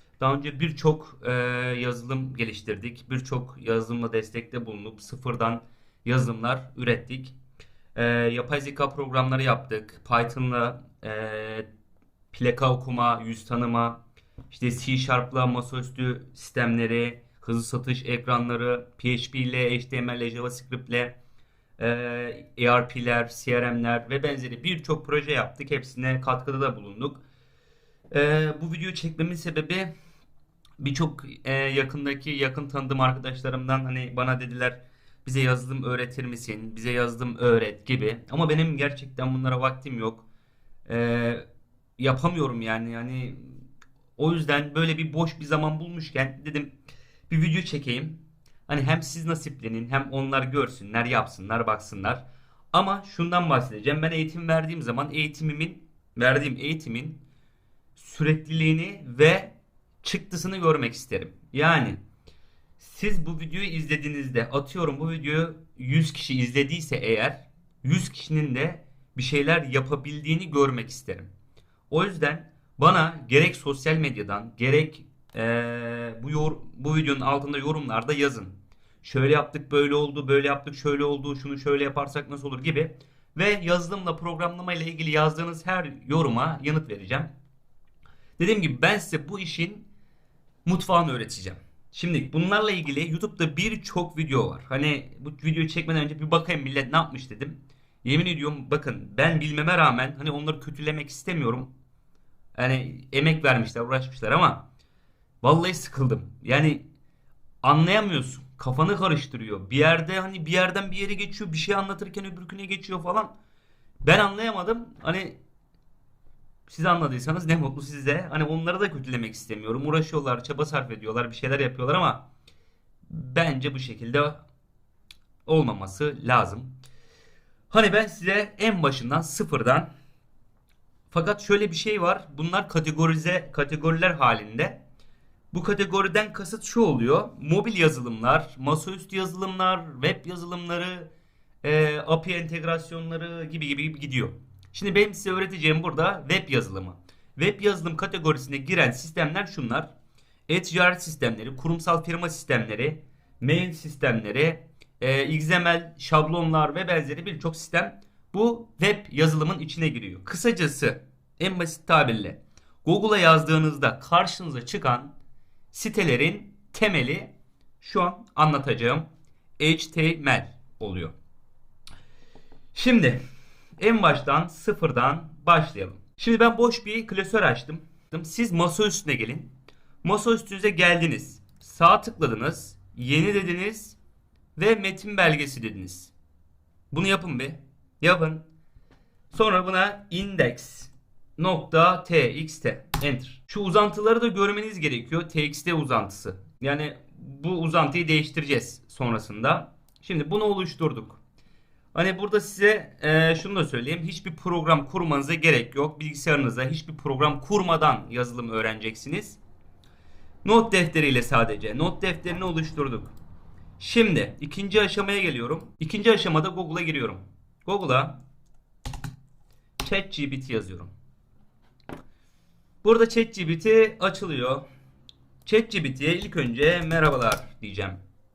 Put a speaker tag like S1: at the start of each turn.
S1: Daha önce birçok e, yazılım geliştirdik. Birçok yazılımla destekte bulunup sıfırdan yazılımlar ürettik. E, yapay zeka programları yaptık. Python'la e, plaka okuma, yüz tanıma, işte C Sharp'la masaüstü sistemleri, hızlı satış ekranları, PHP ile, HTML ile, JavaScript ile, e, ERP'ler, CRM'ler ve benzeri birçok proje yaptık. Hepsine katkıda da bulunduk. E, bu videoyu çekmemin sebebi birçok e, yakındaki yakın tanıdığım arkadaşlarımdan hani bana dediler bize yazılım öğretir misin? Bize yazılım öğret gibi. Ama benim gerçekten bunlara vaktim yok. E, yapamıyorum yani. Yani o yüzden böyle bir boş bir zaman bulmuşken dedim bir video çekeyim. Hani hem siz nasiplenin hem onlar görsünler, yapsınlar, baksınlar. Ama şundan bahsedeceğim. Ben eğitim verdiğim zaman eğitimimin, verdiğim eğitimin sürekliliğini ve çıktısını görmek isterim. Yani siz bu videoyu izlediğinizde atıyorum bu videoyu 100 kişi izlediyse eğer 100 kişinin de bir şeyler yapabildiğini görmek isterim. O yüzden bana gerek sosyal medyadan gerek eee, bu yor- bu videonun altında yorumlarda yazın. Şöyle yaptık, böyle oldu, böyle yaptık, şöyle oldu, şunu şöyle yaparsak nasıl olur gibi ve yazılımla programlama ile ilgili yazdığınız her yoruma yanıt vereceğim. Dediğim gibi ben size bu işin mutfağını öğreteceğim. Şimdi bunlarla ilgili YouTube'da birçok video var. Hani bu videoyu çekmeden önce bir bakayım millet ne yapmış dedim. Yemin ediyorum bakın ben bilmeme rağmen hani onları kötülemek istemiyorum. Yani emek vermişler, uğraşmışlar ama vallahi sıkıldım. Yani anlayamıyorsun. Kafanı karıştırıyor. Bir yerde hani bir yerden bir yere geçiyor, bir şey anlatırken öbürküne geçiyor falan. Ben anlayamadım. Hani siz anladıysanız ne mutlu size. Hani onları da kötülemek istemiyorum. Uğraşıyorlar, çaba sarf ediyorlar, bir şeyler yapıyorlar ama bence bu şekilde olmaması lazım. Hani ben size en başından sıfırdan fakat şöyle bir şey var. Bunlar kategorize kategoriler halinde. Bu kategoriden kasıt şu oluyor. Mobil yazılımlar, masaüstü yazılımlar, web yazılımları, e, API entegrasyonları gibi gibi gidiyor. Şimdi benim size öğreteceğim burada web yazılımı. Web yazılım kategorisine giren sistemler şunlar. E-ticaret sistemleri, kurumsal firma sistemleri, mail sistemleri, e, XML, şablonlar ve benzeri birçok sistem bu web yazılımın içine giriyor. Kısacası en basit tabirle Google'a yazdığınızda karşınıza çıkan sitelerin temeli şu an anlatacağım HTML oluyor. Şimdi en baştan sıfırdan başlayalım. Şimdi ben boş bir klasör açtım. Siz masa üstüne gelin. Masa üstünüze geldiniz. Sağ tıkladınız. Yeni dediniz. Ve metin belgesi dediniz. Bunu yapın bir. Yapın. Sonra buna index nokta txt enter. Şu uzantıları da görmeniz gerekiyor. txt uzantısı. Yani bu uzantıyı değiştireceğiz sonrasında. Şimdi bunu oluşturduk. Hani burada size e, şunu da söyleyeyim. Hiçbir program kurmanıza gerek yok. Bilgisayarınıza hiçbir program kurmadan yazılım öğreneceksiniz. Not defteriyle sadece. Not defterini oluşturduk. Şimdi ikinci aşamaya geliyorum. İkinci aşamada Google'a giriyorum. Google'a ChatGPT yazıyorum. Burada ChatGPT açılıyor. ChatGPT'ye ilk önce merhabalar diyeceğim.